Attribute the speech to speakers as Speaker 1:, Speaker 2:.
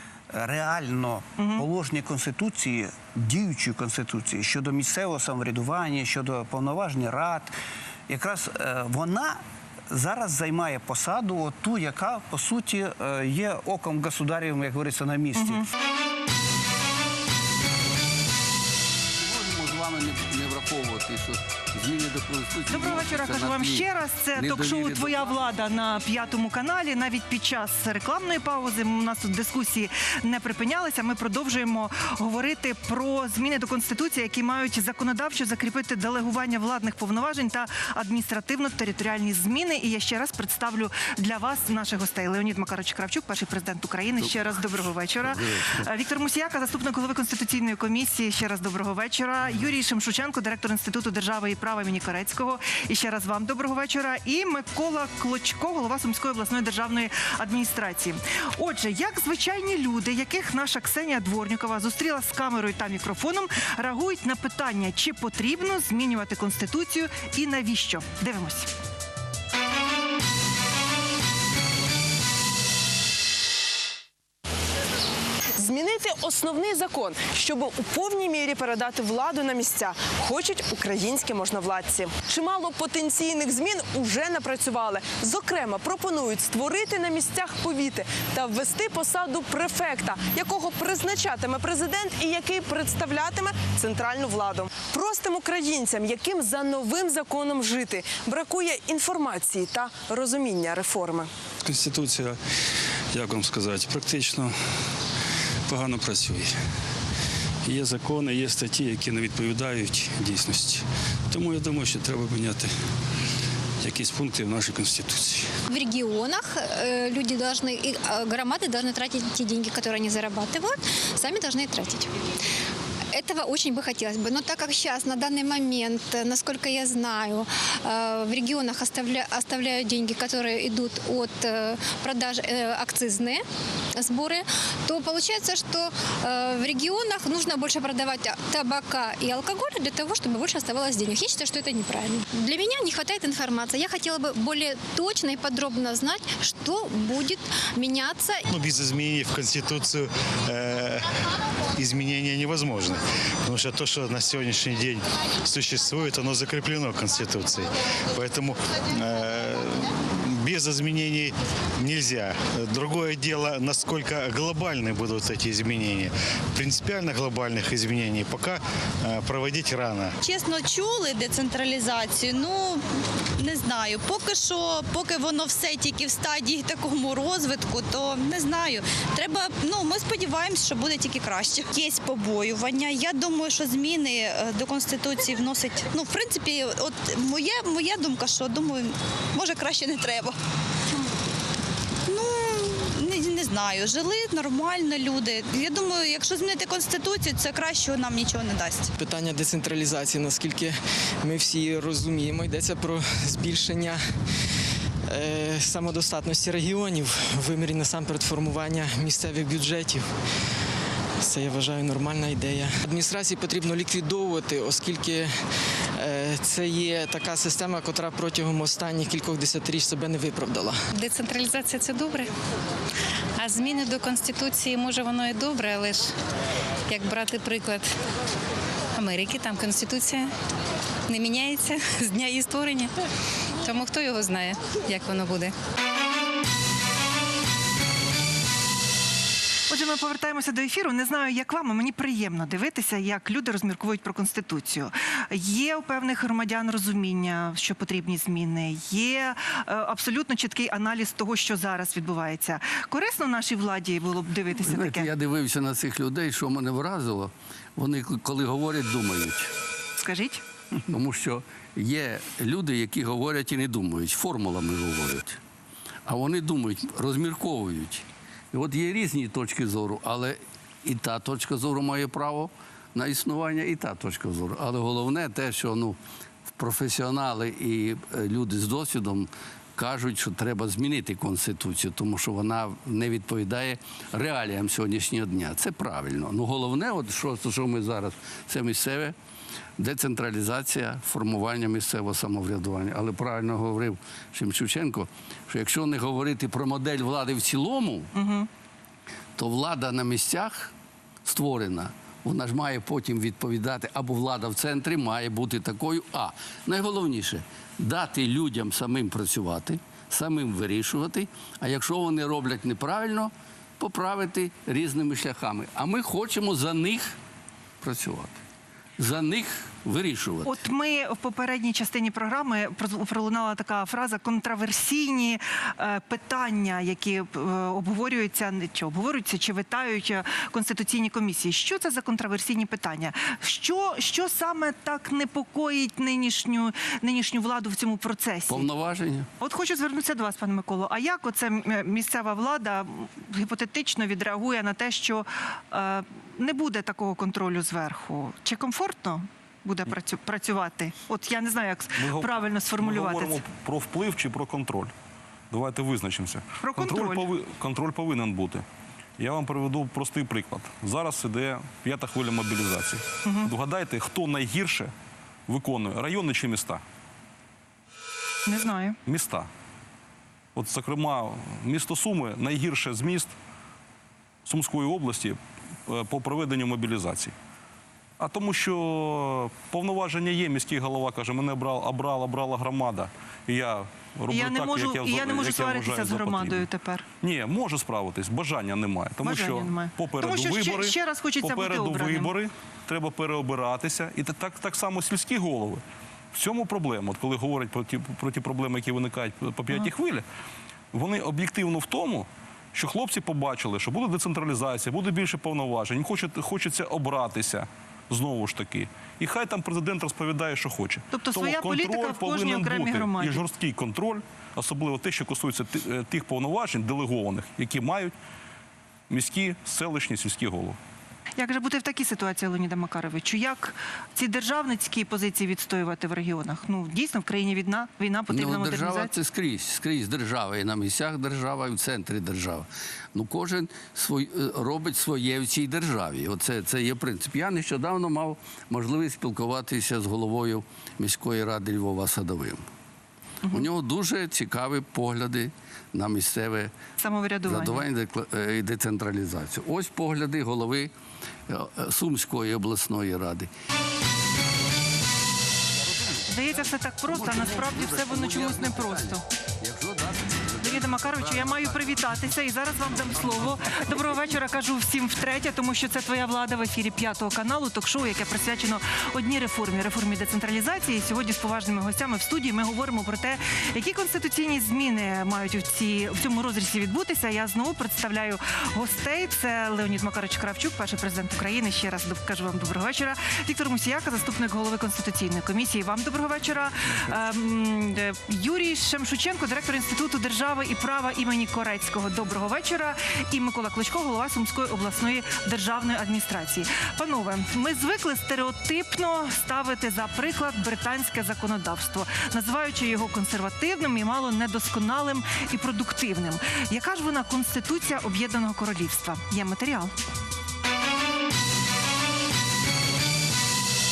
Speaker 1: е, реально положення Конституції, діючої Конституції щодо місцевого самоврядування, щодо повноважень рад. Якраз вона зараз займає посаду, ту, яка по суті є оком государєвим, як говориться, на місці.
Speaker 2: можемо враховувати, що зміни до конституції.
Speaker 3: Доброго вечора. Кажу вам ще раз. Це ток-шоу Твоя влада на п'ятому каналі. Навіть під час рекламної паузи у нас тут дискусії не припинялися. Ми продовжуємо говорити про зміни до конституції, які мають законодавчо закріпити делегування владних повноважень та адміністративно-територіальні зміни. І я ще раз представлю для вас наших гостей. Леонід Макарович Кравчук, перший президент України. Ще раз доброго вечора. Е, Віктор Мусіяка, заступник голови конституційної комісії. Ще раз доброго вечора. Юрій Шемшученко, директор інституту держави і права імені Корецького. І ще раз вам доброго вечора. І Микола Клочко, голова Сумської обласної державної адміністрації. Отже, як звичайні люди, яких наша Ксенія Дворнікова зустріла з камерою та мікрофоном, реагують на питання, чи потрібно змінювати конституцію і навіщо? Дивимось.
Speaker 4: Змінити основний закон, щоб у повній мірі передати владу на місця, хочуть українські можновладці. Чимало потенційних змін уже напрацювали. Зокрема, пропонують створити на місцях повіти та ввести посаду префекта, якого призначатиме президент і який представлятиме центральну владу. Простим українцям, яким за новим законом жити, бракує інформації та розуміння реформи.
Speaker 5: Конституція, як вам сказати, практично погано працює. Є закони, є статті, які не відповідають дійсності. Тому я думаю, що треба міняти якісь пункти в нашій конституції.
Speaker 6: В регіонах е, люди должны, е, громади повинні тратити ті гроші, які вони заробляють, самі повинні тратити. Этого очень бы хотелось бы. Но так как сейчас, на данный момент, э, насколько я знаю, э, в регионах оставля, оставляют деньги, которые идут от э, продаж акцизные сборы, то получается, что в регионах нужно больше продавать табака и алкоголя для того, чтобы больше оставалось денег. Я считаю, что это неправильно. Для меня не хватает информации. Я хотела бы более точно и подробно знать, что будет меняться
Speaker 7: Ну, без изменений в Конституцию э, изменения невозможны. Потому что то, что на сегодняшний день существует, оно закреплено в Конституции. Поэтому э, без изменений нельзя. Другое дело, насколько глобальны будут эти изменения. Принципиально глобальных изменений пока э, проводить рано.
Speaker 8: Честно, чули децентралізацію. Ну не знаю. Поки що, поки воно все тільки в стадії такому розвитку, то не знаю. Треба. Ну ми сподіваємось, що буде тільки краще. Є побоювання. Я думаю, що зміни е, до конституції вносить. Ну, в принципі, от моє моя думка, що думаю, може краще не треба. Знаю. Жили нормально люди. Я думаю, якщо змінити конституцію, це кращого нам нічого не дасть.
Speaker 9: питання децентралізації, наскільки ми всі розуміємо, йдеться про збільшення е, самодостатності регіонів, вимірі насамперед формування місцевих бюджетів. Це я вважаю нормальна ідея. Адміністрації потрібно ліквідовувати, оскільки е, це є така система, яка протягом останніх кількох десятиріч себе не виправдала.
Speaker 10: Децентралізація це добре. А зміни до конституції, може, воно і добре, але ж як брати приклад Америки, там конституція не міняється з дня її створення. Тому хто його знає, як воно буде.
Speaker 3: Отже, ми повертаємося до ефіру. Не знаю, як вам, а мені приємно дивитися, як люди розмірковують про конституцію. Є у певних громадян розуміння, що потрібні зміни. Є е, абсолютно чіткий аналіз того, що зараз відбувається. Корисно нашій владі було б дивитися
Speaker 2: Знаєте,
Speaker 3: таке.
Speaker 2: я дивився на цих людей, що мене вразило. Вони коли говорять, думають.
Speaker 3: Скажіть.
Speaker 2: Тому що є люди, які говорять і не думають, формулами говорять. А вони думають, розмірковують. От є різні точки зору, але і та точка зору має право на існування, і та точка зору. Але головне те, що ну, професіонали і е, люди з досвідом кажуть, що треба змінити конституцію, тому що вона не відповідає реаліям сьогоднішнього дня. Це правильно. Ну головне, от що, що ми зараз, це місцеве децентралізація, формування місцевого самоврядування. Але правильно говорив Шемчученко, що якщо не говорити про модель влади в цілому, то влада на місцях створена. Вона ж має потім відповідати, або влада в центрі має бути такою. А найголовніше дати людям самим працювати, самим вирішувати. А якщо вони роблять неправильно, поправити різними шляхами. А ми хочемо за них працювати, за них вирішувати.
Speaker 3: От ми в попередній частині програми пролунала така фраза контраверсійні е, питання, які е, обговорюються чи обговорюються чи витають е, конституційні комісії. Що це за контраверсійні питання? Що, що саме так непокоїть нинішню нинішню владу в цьому процесі?
Speaker 2: Повноваження.
Speaker 3: От хочу звернутися до вас, пане Миколо. А як оце місцева влада гіпотетично відреагує на те, що е, не буде такого контролю зверху? Чи комфортно буде працювати? От я не знаю, як
Speaker 11: Ми
Speaker 3: правильно сформулювати
Speaker 11: Ми говоримо про вплив чи про контроль. Давайте визначимося.
Speaker 3: Про контроль.
Speaker 11: пови- контроль повинен бути. Я вам приведу простий приклад. Зараз іде п'ята хвиля мобілізації. Догадайте, хто найгірше виконує райони чи міста?
Speaker 3: Не знаю.
Speaker 11: Міста. От, зокрема, місто Суми найгірше з міст Сумської області е, по проведенню мобілізації. А тому, що повноваження є, міський голова каже, мене брала, обрала, обрала громада. І я роблю
Speaker 3: я не
Speaker 11: так,
Speaker 3: можу,
Speaker 11: як я,
Speaker 3: і я не можу
Speaker 11: як
Speaker 3: сваритися
Speaker 11: вважаю
Speaker 3: з громадою тепер.
Speaker 11: Ні, можу справитись, бажання немає. Тому
Speaker 3: Бажання
Speaker 11: що
Speaker 3: немає.
Speaker 11: попереду
Speaker 3: Тому що
Speaker 11: вибори,
Speaker 3: ще раз хочеться бути
Speaker 11: попереду
Speaker 3: обраним.
Speaker 11: вибори, треба переобиратися. І так, так само сільські голови. В цьому проблема. От коли говорять про ті, про ті проблеми, які виникають по п'ятій хвилі, вони об'єктивно в тому, що хлопці побачили, що буде децентралізація, буде більше повноважень, хочеться обратися. Знову ж таки. І хай там президент розповідає, що хоче.
Speaker 3: Тобто
Speaker 11: Тому
Speaker 3: своя політика в кожній окремій
Speaker 11: бути.
Speaker 3: громаді.
Speaker 11: І жорсткий контроль, особливо те, що стосується е, тих повноважень делегованих, які мають міські, селищні, сільські голови.
Speaker 3: Як же бути в такій ситуації, Леоніда Макаровичу? Як ці державницькі позиції відстоювати в регіонах? Ну дійсно в країні війна, війна потрібна
Speaker 2: Ну, держава це скрізь, скрізь держава. І на місцях держава, і в центрі держава. Ну, кожен свой, е, робить своє в цій державі. Оце це є принцип. Я нещодавно мав можливість спілкуватися з головою міської ради Львова Садовим. У нього дуже цікаві погляди на місцеве
Speaker 3: Самоврядування.
Speaker 2: Е, і децентралізацію. Ось погляди голови е, е, Сумської обласної ради.
Speaker 3: Здається, все так просто, а насправді все воно чомусь не просто. Макаровичу, я маю привітатися і зараз вам дам слово. Доброго вечора кажу всім втретє, тому що це твоя влада в ефірі п'ятого каналу, ток-шоу, яке присвячено одній реформі реформі децентралізації. І сьогодні з поважними гостями в студії ми говоримо про те, які конституційні зміни мають у ці в цьому розрізі відбутися. Я знову представляю гостей. Це Леонід Макарович Кравчук, перший президент України. Ще раз кажу вам доброго вечора. Віктор Мусіяка, заступник голови конституційної комісії. Вам доброго вечора. Ем, е, Юрій Шемшученко, директор інституту держави і права імені Корецького. Доброго вечора. І Микола Кличко, голова Сумської обласної державної адміністрації. Панове, ми звикли стереотипно ставити за приклад британське законодавство, називаючи його консервативним і мало недосконалим і продуктивним. Яка ж вона конституція Об'єднаного Королівства? Є матеріал.